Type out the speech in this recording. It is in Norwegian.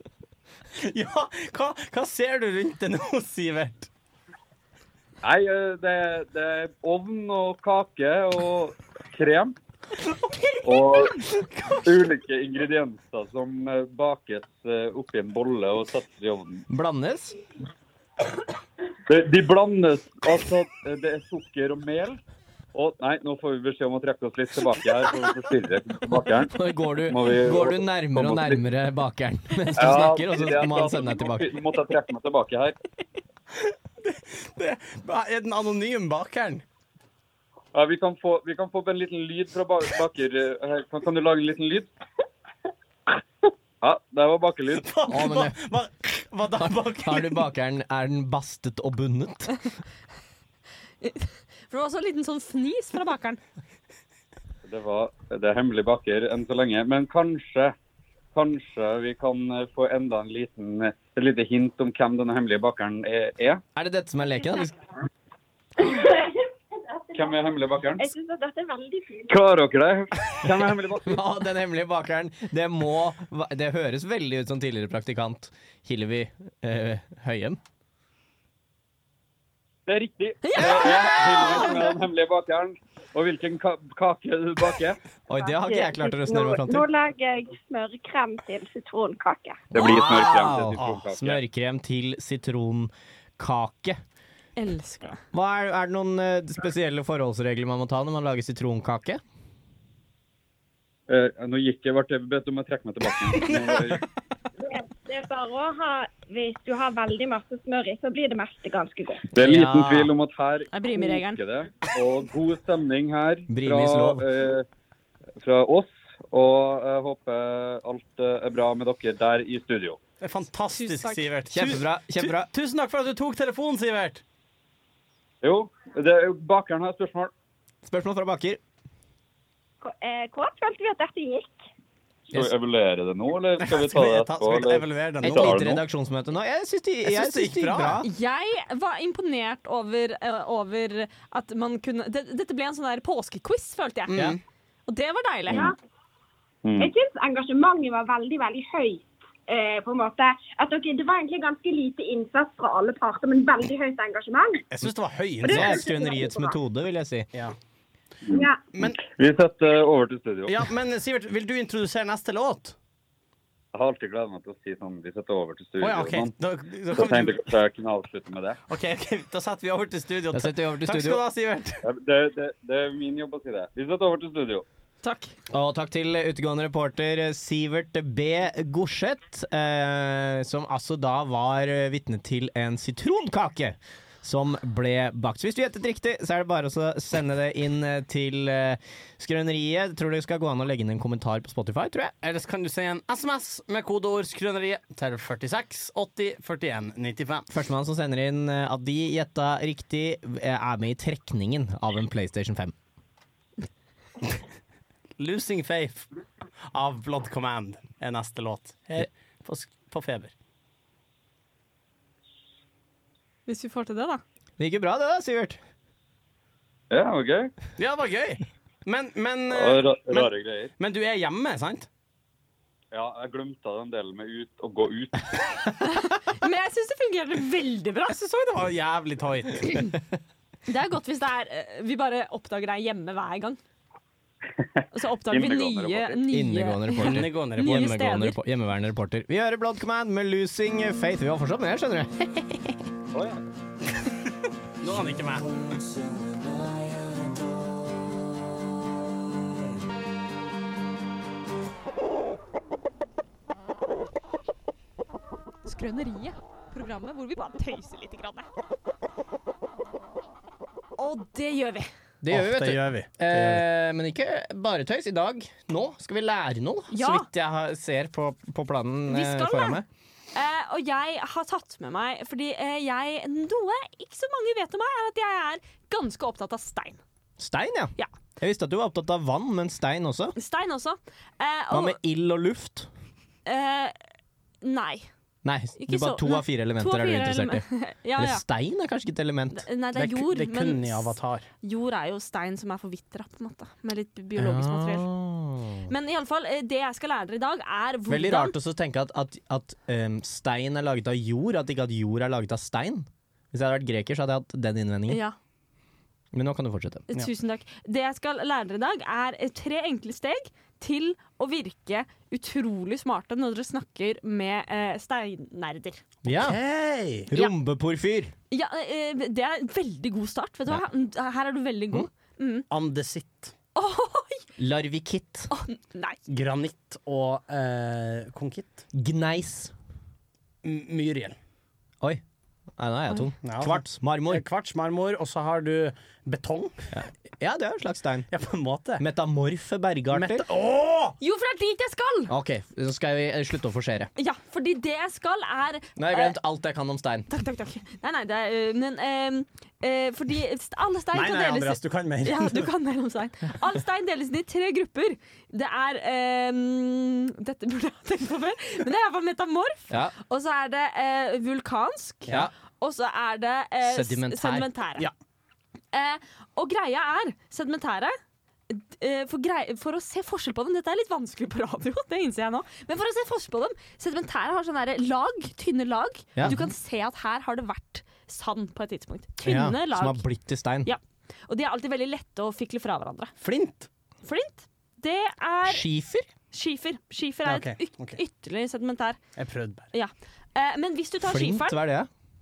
ja. Hva, hva ser du rundt deg nå, Sivert? Nei, eh, det, det er ovn og kake og krem. Og ulike ingredienser som eh, bakes eh, oppi en bolle og settes i ovnen. Blandes? De, de blandes. Altså, eh, det er sukker og mel. Og nei, nå får vi beskjed om å trekke oss litt tilbake her, for vi forstyrrer bakeren. Nå Går du, Må vi- går du nærmere og nærmere bakeren mens du snakker, og så må han sende deg tilbake? Nå måtte jeg trekke meg tilbake her. Det er den anonyme bakeren. Ja, vi, kan få, vi kan få opp en liten lyd fra ba- baker. eh, her. Kan, kan du lage en liten lyd? Ja, det var bakelyd. Hva, men hva, det- hva, hva da, bakeren? Har du bakeren, er den bastet og bundet? For det var også en liten sånn fnis fra bakeren. Det var det er hemmelig baker enn så lenge. Men kanskje, kanskje vi kan eh, få enda en liten, et lite hint om hvem denne hemmelige bakeren er. er. Er det dette som er leken? da? Hvem er hemmelig bakeren? Jeg syns at dette er veldig fint. Klarer dere det? Hvem er hemmelig bakeren? Ja, den hemmelige bakeren. Det må va- Det høres veldig ut som tidligere praktikant Hillevi eh, Høyem. Det er riktig. Det er Hilde som er den hemmelige bakeren. Og hvilken ka kake du baker. Oi, det har ikke jeg klart å resonnere meg fram Nå til. legger jeg smørkrem til sitronkake. Det blir smørkrem til Ah, sitronkake. smørkrem til sitronkake. Elsker det. Hva er, er det noen eh, spesielle forholdsregler man må ta når man lager sitronkake? Eh, nå gikk jeg, ble jeg bedt om å trekke meg tilbake. Det er bare å ha Hvis du har veldig masse smør i, så blir det meste ganske godt. Det er liten Ja. tvil om at her er Brimi-regelen. koker det. Og god stemning her Brimis fra, lov. eh, fra oss. Og jeg håper alt eh, er bra med dere der i studio. Det er fantastisk, Tusen takk. Sivert. Tu- Kjempebra. kjempebra. Tu, tusen takk for at du tok telefonen, Sivert. Jo, det er jo bakeren har et spørsmål. Spørsmål fra baker. K- eh, Hvor følte vi at dette gikk? Skal vi evaluere det nå, eller skal vi ta Skal det vi, ta, etterpå? skal vi eller? evaluere den Et Tar nå? du lite noe? redaksjonsmøte nå. Jeg syns det, jeg syns syns det gikk bra. Jeg var imponert over, eh, over at man kunne det, Dette ble en sånn der påskequiz, følte jeg. Mm. Og det var deilig. Ja. Mm. Jeg syns engasjementet var veldig, veldig høyt. Eh, på en måte. At, ok, det var egentlig ganske lite innsats fra alle parter, men veldig høyt engasjement. Jeg syns det var høy Det er innsats. skrøneriets metode, vil jeg si. Ja. Ja. Vi setter over til studio. ja, men Sivert, vil du introdusere neste låt? Jeg har alltid gledet meg til å si sånn vi setter over til Å studio. ja, OK. og sånn. Da, da, Så kan tenkte du, jeg kanskje jeg kunne avslutte med det. OK, ok, da setter vi over til studio. Da setter vi over til Takk studio. skal du ha, Sivert. Det, det, det er min jobb å si det. Vi setter over til studio. Takk. Og takk til utegående reporter Sivert B. Gorseth, eh, som altså da var vitne til en sitronkake som ble bakt. Hvis du gjettet riktig, så er det bare å så sende det inn eh, til eh, Skrøneriet. Tror det skal gå an å legge inn en kommentar på Spotify, tror jeg. Ellers kan du sende en SMS med kodeord 'Skrøneriet' til 46 80 41 95. Førstemann som sender inn eh, at de gjetta riktig, eh, er med i trekningen av en PlayStation 5. 'Losing Faith' av Blood Command er neste låt her på, sk- på Feber. Hvis vi får til det, da. Det gikk jo bra, det da, Sivert. Ja, det var gøy. Ja, det var gøy! Men, men, Og eh, ra men, rare greier. men du er hjemme, sant? Ja, jeg glemte den delen med ut og gå ut. Men jeg syns det fungerte veldig bra. Jeg syns òg det var jævlig tight. Det er godt hvis det er eh, Vi bare oppdager deg hjemme hver gang. Og så oppdager vi Innegående nye, reporter. nye Innegående reporter. Innegående Nye report. steder. Hjemmegående, repo- hjemmeværende reporter. Vi hører Blood Command med 'Losing Faith'. Vi var fortsatt med, skjønner du. Å, ja. Nå er han ikke med. Skrøneriet. Programmet hvor vi bare tøyser litt. Og det gjør vi. Det gjør vi, vet du. gjør vi. Eh, men ikke bare tøys. I dag, nå, skal vi lære noe. Ja. Så vidt jeg har- ser på, på planen Vi eh, skal foran det. meg. Eh, og jeg har tatt med meg Fordi eh, jeg Noe ikke så mange vet om meg, er at jeg er ganske opptatt av stein. Stein, ja. Ja. Jeg visste at du var opptatt av vann, men stein også. Stein også. Eh, Hva og med ild og luft? eh, Nei. Nei, Ikke du bare så- to nei, av fire to elementer av er du fire interessert i. Ja, Eller ja. stein er kanskje ikke et element. Det- Nei, det er ku- jord. det er kun men i Avatar. jord er jo stein som er forvitra, på en måte. Med litt bi- biologisk materiell. Ah. Men i alle fall, eh, det jeg skal lære dere i dag, er hvordan Veldig rart også å tenke at, at, at em, stein er laget av jord, at ikke at jord er laget av stein. Hvis jeg hadde vært greker, så hadde jeg hatt den innvendingen. Ja, Men nå kan du fortsette. tusen takk. Det jeg skal lære dere i dag, er eh, tre enkle steg til å virke utrolig smarte når dere snakker med eh, steinnerder. Ja. Hey. Rombeporfyr. Ja, eh, det er en veldig god start. Vet du hva? Mm, Her er du veldig god. Mm. Andesitt, Larvikitt. Nei. granitt og eh, konkitt. Gneis. M Myriel. Oi. Nei, nå er jeg tom. Ja. Kvarts. Marmor. Eh, Kvarts marmor, og så har du betong. Ja, det er en slags stein. Ja, på en måte. Metamorfe bergarter. Meta- Åh! Jo, for det er dit jeg skal! OK, så skal vi eh, slutte å forsere. Ja, fordi det jeg skal, er Nå har jeg glemt alt jeg kan om stein. Takk, takk, takk. Nei, nei, det er øh, Men øh, øh, fordi st- alle stein Nei, kan nei, deles Andreas, du kan mer. Ja, du kan mer om stein. Alle stein deles inn i tre grupper. Det er øh, Dette burde jeg ha tenkt på før, men det er i hvert fall metamorf. Ja. Og så er det øh, vulkansk. Ja. Og så er det øh, s- Sedimentær. sedimentære. Ja. Eh, og greia er sedimentære d- eh, for, grei, for å se forskjell på dem Dette er litt vanskelig på radio, det innser jeg nå. Men for å se forskjell på dem Sedimentære har sånne der lag, tynne lag. Ja. Du kan se at her har det vært sand på et tidspunkt. Tynne Ja, Som lag. har blitt til stein. Ja. Og de er alltid veldig lette å fikle fra hverandre. Flint. Flint, det er Skifer? skifer. Skifer er Ja, ok, et yt- ok. ytterligere sedimentær. Jeg prøvde bare. Ja. Eh, men hvis du tar Flint, skiferen hva er det?